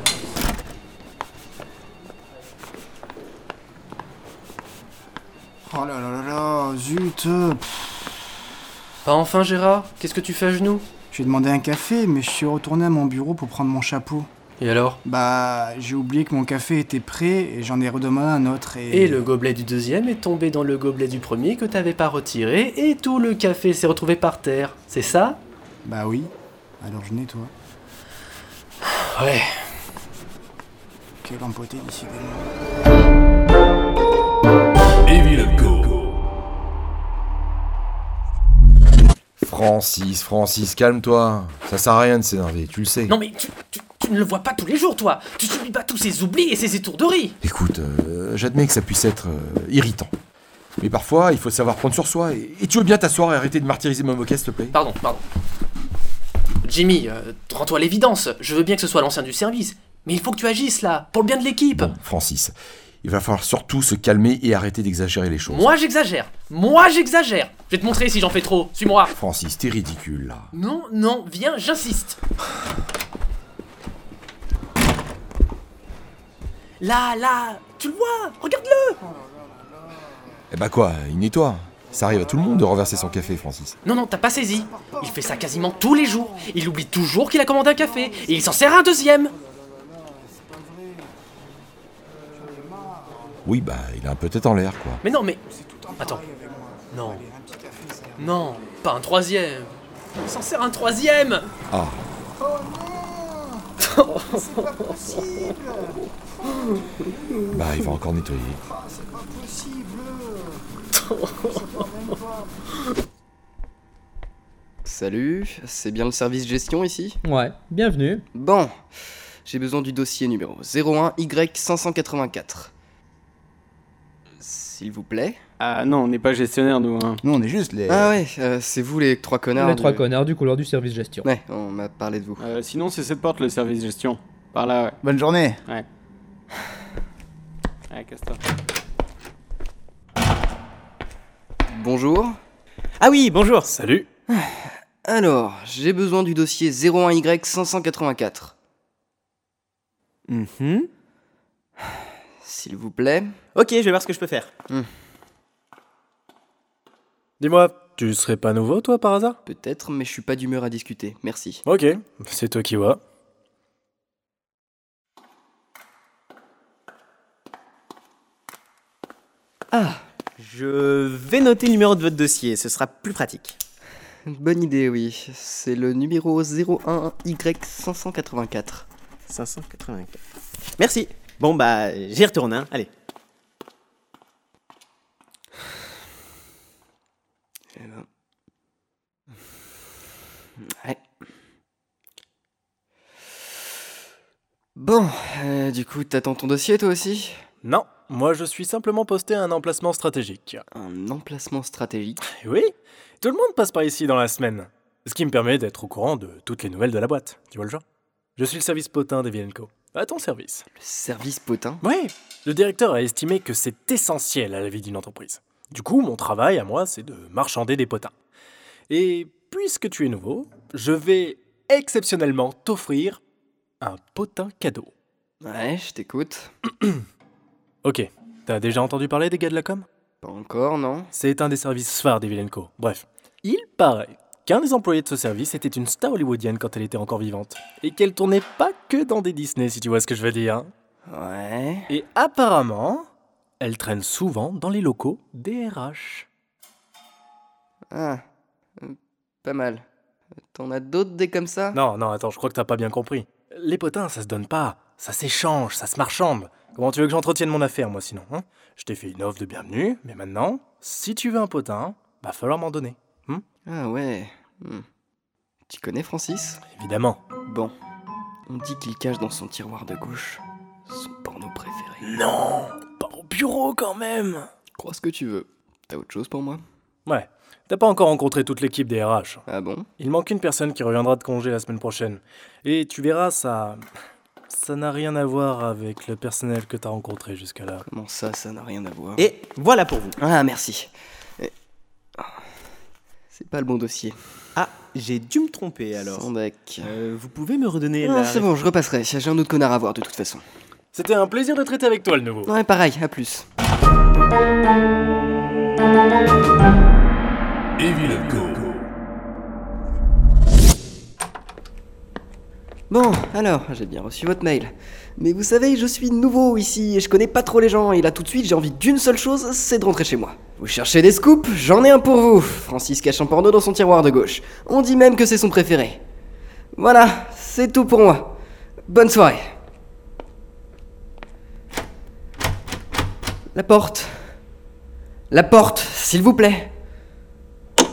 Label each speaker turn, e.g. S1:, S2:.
S1: Oh là là là là, zut pff.
S2: Pas enfin Gérard, qu'est-ce que tu fais à genoux
S1: J'ai demandé un café, mais je suis retourné à mon bureau pour prendre mon chapeau.
S2: Et alors
S1: Bah, j'ai oublié que mon café était prêt et j'en ai redemandé un autre et...
S2: Et le gobelet du deuxième est tombé dans le gobelet du premier que t'avais pas retiré et tout le café s'est retrouvé par terre. C'est ça
S1: Bah oui. Alors je nettoie.
S2: Ouais.
S1: Quelle empotée décidément.
S3: Evil Go.
S4: Francis, Francis, calme-toi. Ça sert à rien de s'énerver, tu le sais.
S2: Non mais tu, tu- tu ne le vois pas tous les jours toi Tu subis pas tous ces oublis et ces étourderies
S4: Écoute, euh, j'admets que ça puisse être euh, irritant. Mais parfois, il faut savoir prendre sur soi. Et, et tu veux bien t'asseoir et arrêter de martyriser mon moquet, s'il te plaît
S2: Pardon, pardon. Jimmy, euh, rends-toi à l'évidence, je veux bien que ce soit l'ancien du service, mais il faut que tu agisses là, pour le bien de l'équipe
S4: Bon, Francis, il va falloir surtout se calmer et arrêter d'exagérer les choses.
S2: Moi j'exagère Moi j'exagère Je vais te montrer si j'en fais trop, suis-moi
S4: Francis, t'es ridicule, là.
S2: Non, non, viens, j'insiste Là, là, tu le vois, regarde-le
S4: Eh bah quoi, il nettoie. Ça arrive à tout le monde de renverser son café, Francis.
S2: Non, non, t'as pas saisi Il fait ça quasiment tous les jours, il oublie toujours qu'il a commandé un café, et il s'en sert un deuxième
S4: Oui, bah, il a un peu tête en l'air, quoi.
S2: Mais non, mais... Attends. Non. Non, pas un troisième. On s'en sert un troisième
S4: Ah, bah, il va encore nettoyer.
S5: Salut, c'est bien le service gestion ici
S6: Ouais, bienvenue.
S5: Bon, j'ai besoin du dossier numéro 01Y584. S'il vous plaît.
S7: Ah non, on n'est pas gestionnaire, nous. Hein.
S1: Nous on est juste les...
S5: Ah ouais, euh, c'est vous les trois connards.
S6: les trois
S5: du-
S6: connards du couloir du service gestion.
S5: Ouais, on m'a parlé de vous.
S7: Euh, sinon, c'est cette porte, le service gestion. Par là, ouais.
S1: Bonne journée.
S7: Ouais, casse-toi.
S5: Bonjour.
S8: Ah oui, bonjour.
S7: Salut
S5: Alors, j'ai besoin du dossier 01Y584.
S8: Mhm.
S5: S'il vous plaît.
S8: Ok, je vais voir ce que je peux faire.
S9: Dis-moi, tu serais pas nouveau, toi, par hasard
S5: Peut-être, mais je suis pas d'humeur à discuter. Merci.
S9: Ok, c'est toi qui vois.
S8: Ah, je vais noter le numéro de votre dossier, ce sera plus pratique.
S5: Bonne idée, oui. C'est le numéro 01Y584.
S8: 584. Merci. Bon bah, j'y retourne, hein. Allez.
S5: Eh ben. Ouais. Bon, euh, du coup, t'attends ton dossier toi aussi
S9: Non, moi je suis simplement posté à un emplacement stratégique.
S5: Un emplacement stratégique.
S9: Eh Oui, tout le monde passe par ici dans la semaine. Ce qui me permet d'être au courant de toutes les nouvelles de la boîte, tu vois le genre Je suis le service potin d'Evienco. À ton service.
S5: Le service potin
S9: Ouais, le directeur a estimé que c'est essentiel à la vie d'une entreprise. Du coup, mon travail à moi, c'est de marchander des potins. Et puisque tu es nouveau, je vais exceptionnellement t'offrir un potin cadeau.
S5: Ouais, je t'écoute.
S9: Ok, t'as déjà entendu parler des gars de la com
S5: Pas encore, non
S9: C'est un des services phares des Villain Co. Bref, il paraît qu'un des employés de ce service était une star hollywoodienne quand elle était encore vivante. Et qu'elle tournait pas que dans des Disney, si tu vois ce que je veux dire.
S5: Ouais.
S9: Et apparemment, elle traîne souvent dans les locaux des RH.
S5: Ah, euh, pas mal. T'en as d'autres des comme ça
S9: Non, non, attends, je crois que t'as pas bien compris. Les potins, ça se donne pas, ça s'échange, ça se marchande. Comment tu veux que j'entretienne mon affaire, moi, sinon hein Je t'ai fait une offre de bienvenue, mais maintenant, si tu veux un potin, va falloir m'en donner.
S5: Ah ouais. Hmm. Tu connais Francis
S9: Évidemment.
S5: Bon. On dit qu'il cache dans son tiroir de gauche son porno préféré.
S9: Non Pas au bureau quand même
S5: Crois ce que tu veux. T'as autre chose pour moi
S9: Ouais, t'as pas encore rencontré toute l'équipe des RH.
S5: Ah bon
S9: Il manque une personne qui reviendra de congé la semaine prochaine. Et tu verras, ça. Ça n'a rien à voir avec le personnel que t'as rencontré jusqu'à là.
S5: Comment ça, ça n'a rien à voir
S8: Et voilà pour vous.
S5: Ah, merci. Et- C'est pas le bon dossier.
S8: Ah, j'ai dû me tromper alors.
S5: Sandac.
S8: Euh, vous pouvez me redonner
S5: Ah,
S8: la.
S5: c'est bon, je repasserai. J'ai un autre connard à voir de toute façon.
S9: C'était un plaisir de traiter avec toi, le nouveau.
S5: Ouais, pareil, à plus.
S3: Evil Go.
S5: Bon, alors, j'ai bien reçu votre mail. Mais vous savez, je suis nouveau ici et je connais pas trop les gens, et là tout de suite j'ai envie d'une seule chose, c'est de rentrer chez moi. Vous cherchez des scoops J'en ai un pour vous Francis cache un porno dans son tiroir de gauche. On dit même que c'est son préféré. Voilà, c'est tout pour moi. Bonne soirée. La porte. La porte, s'il vous plaît.